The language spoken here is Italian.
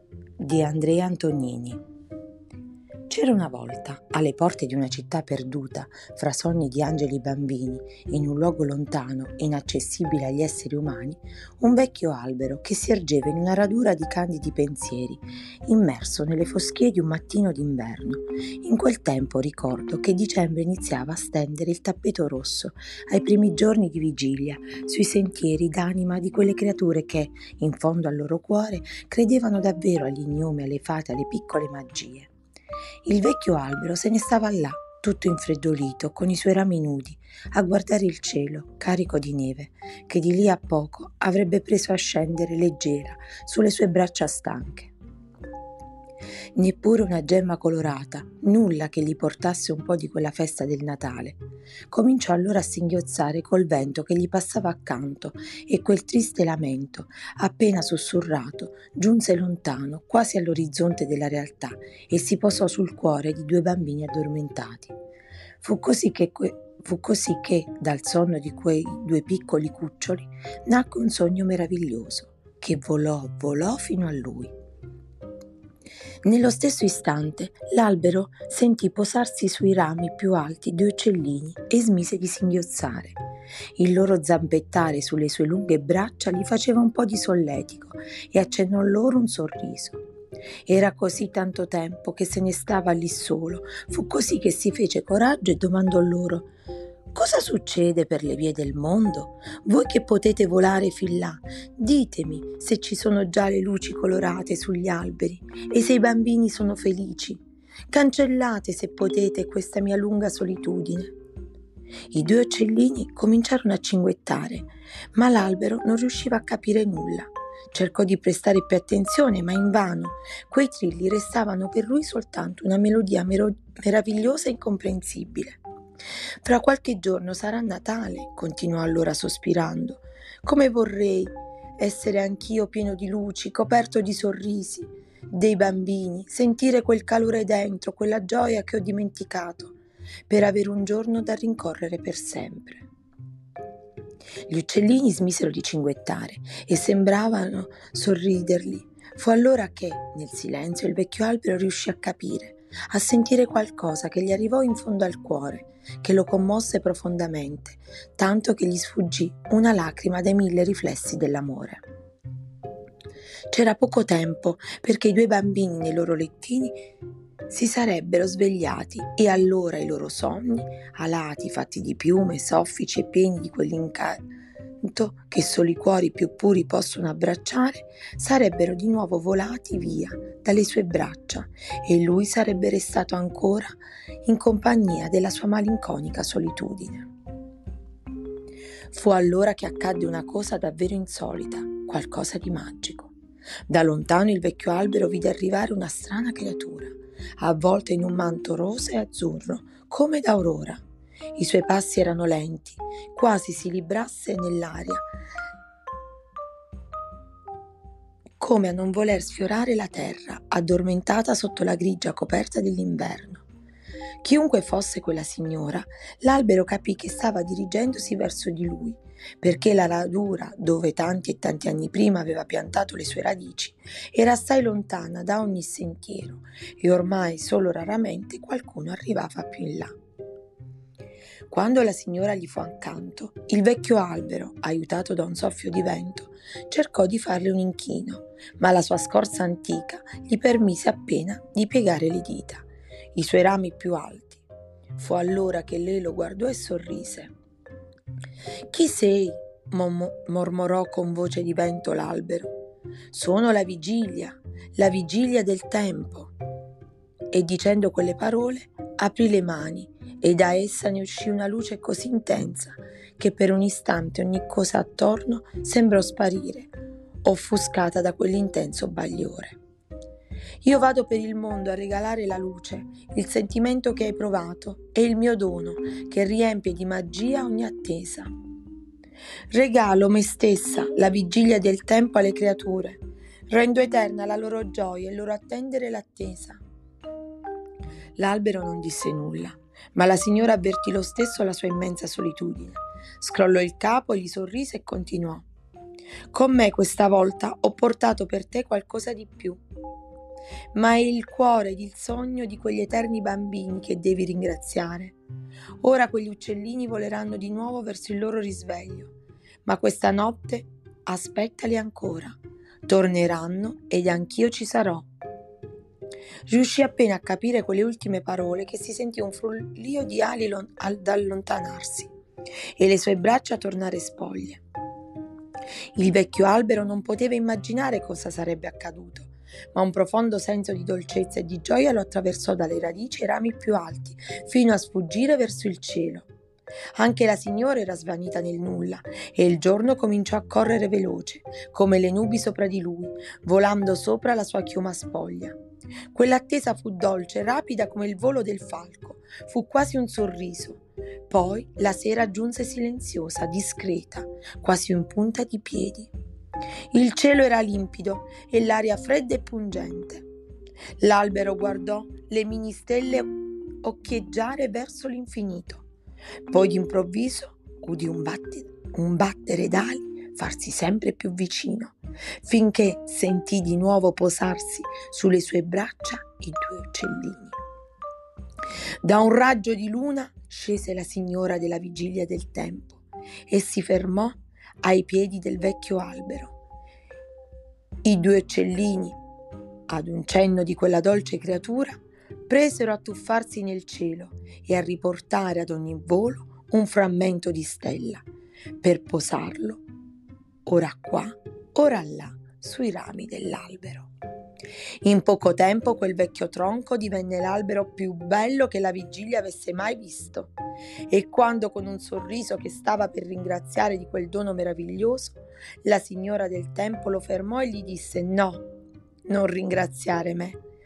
di Andrea Antonini c'era una volta, alle porte di una città perduta, fra sogni di angeli e bambini, in un luogo lontano, inaccessibile agli esseri umani, un vecchio albero che si ergeva in una radura di candidi pensieri, immerso nelle foschie di un mattino d'inverno. In quel tempo ricordo che dicembre iniziava a stendere il tappeto rosso ai primi giorni di vigilia sui sentieri d'anima di quelle creature che, in fondo al loro cuore, credevano davvero agli gnomi, alle fate, alle piccole magie. Il vecchio albero se ne stava là, tutto infreddolito, con i suoi rami nudi, a guardare il cielo carico di neve, che di lì a poco avrebbe preso a scendere leggera sulle sue braccia stanche neppure una gemma colorata, nulla che gli portasse un po' di quella festa del Natale. Cominciò allora a singhiozzare col vento che gli passava accanto e quel triste lamento, appena sussurrato, giunse lontano, quasi all'orizzonte della realtà, e si posò sul cuore di due bambini addormentati. Fu così che que- Fu così che, dal sonno di quei due piccoli cuccioli, nacque un sogno meraviglioso, che volò, volò fino a lui. Nello stesso istante l'albero sentì posarsi sui rami più alti due uccellini e smise di singhiozzare. Il loro zampettare sulle sue lunghe braccia gli faceva un po' di solletico e accennò loro un sorriso. Era così tanto tempo che se ne stava lì solo, fu così che si fece coraggio e domandò loro Cosa succede per le vie del mondo? Voi che potete volare fin là, ditemi se ci sono già le luci colorate sugli alberi e se i bambini sono felici. Cancellate se potete questa mia lunga solitudine. I due uccellini cominciarono a cinguettare, ma l'albero non riusciva a capire nulla. Cercò di prestare più attenzione, ma invano. Quei trilli restavano per lui soltanto una melodia mero- meravigliosa e incomprensibile. Fra qualche giorno sarà Natale, continuò allora sospirando. Come vorrei essere anch'io pieno di luci, coperto di sorrisi, dei bambini, sentire quel calore dentro, quella gioia che ho dimenticato, per avere un giorno da rincorrere per sempre. Gli uccellini smisero di cinguettare e sembravano sorriderli. Fu allora che, nel silenzio, il vecchio albero riuscì a capire a sentire qualcosa che gli arrivò in fondo al cuore, che lo commosse profondamente, tanto che gli sfuggì una lacrima dai mille riflessi dell'amore. C'era poco tempo perché i due bambini nei loro lettini si sarebbero svegliati e allora i loro sogni, alati, fatti di piume, soffici e pieni di quell'incanto che solo i cuori più puri possono abbracciare, sarebbero di nuovo volati via dalle sue braccia e lui sarebbe restato ancora in compagnia della sua malinconica solitudine. Fu allora che accadde una cosa davvero insolita, qualcosa di magico. Da lontano il vecchio albero vide arrivare una strana creatura, avvolta in un manto rosa e azzurro, come d'aurora i suoi passi erano lenti, quasi si librasse nell'aria, come a non voler sfiorare la terra, addormentata sotto la grigia coperta dell'inverno. Chiunque fosse quella signora, l'albero capì che stava dirigendosi verso di lui, perché la radura, dove tanti e tanti anni prima aveva piantato le sue radici, era assai lontana da ogni sentiero e ormai solo raramente qualcuno arrivava più in là. Quando la signora gli fu accanto, il vecchio albero, aiutato da un soffio di vento, cercò di farle un inchino, ma la sua scorza antica gli permise appena di piegare le dita, i suoi rami più alti. Fu allora che lei lo guardò e sorrise. Chi sei? mormorò con voce di vento l'albero. Sono la vigilia, la vigilia del tempo. E dicendo quelle parole aprì le mani e da essa ne uscì una luce così intensa che per un istante ogni cosa attorno sembrò sparire, offuscata da quell'intenso bagliore. Io vado per il mondo a regalare la luce, il sentimento che hai provato e il mio dono che riempie di magia ogni attesa. Regalo me stessa, la vigilia del tempo alle creature, rendo eterna la loro gioia e il loro attendere l'attesa. L'albero non disse nulla ma la signora avvertì lo stesso la sua immensa solitudine. Scrollò il capo, gli sorrise e continuò. Con me questa volta ho portato per te qualcosa di più. Ma è il cuore ed il sogno di quegli eterni bambini che devi ringraziare. Ora quegli uccellini voleranno di nuovo verso il loro risveglio, ma questa notte aspettali ancora. Torneranno ed anch'io ci sarò. Riuscì appena a capire quelle ultime parole che si sentì un frullio di ali lon- ad allontanarsi e le sue braccia tornare spoglie. Il vecchio albero non poteva immaginare cosa sarebbe accaduto, ma un profondo senso di dolcezza e di gioia lo attraversò dalle radici ai rami più alti, fino a sfuggire verso il cielo. Anche la signora era svanita nel nulla e il giorno cominciò a correre veloce, come le nubi sopra di lui, volando sopra la sua chioma spoglia. Quell'attesa fu dolce, rapida come il volo del falco, fu quasi un sorriso. Poi la sera giunse silenziosa, discreta, quasi in punta di piedi. Il cielo era limpido e l'aria fredda e pungente. L'albero guardò le mini stelle occhieggiare verso l'infinito. Poi d'improvviso udì un, batte, un battere d'ali farsi sempre più vicino, finché sentì di nuovo posarsi sulle sue braccia i due uccellini. Da un raggio di luna scese la signora della vigilia del tempo e si fermò ai piedi del vecchio albero. I due uccellini, ad un cenno di quella dolce creatura, presero a tuffarsi nel cielo e a riportare ad ogni volo un frammento di stella per posarlo ora qua, ora là, sui rami dell'albero. In poco tempo quel vecchio tronco divenne l'albero più bello che la vigilia avesse mai visto e quando con un sorriso che stava per ringraziare di quel dono meraviglioso, la signora del tempo lo fermò e gli disse no, non ringraziare me.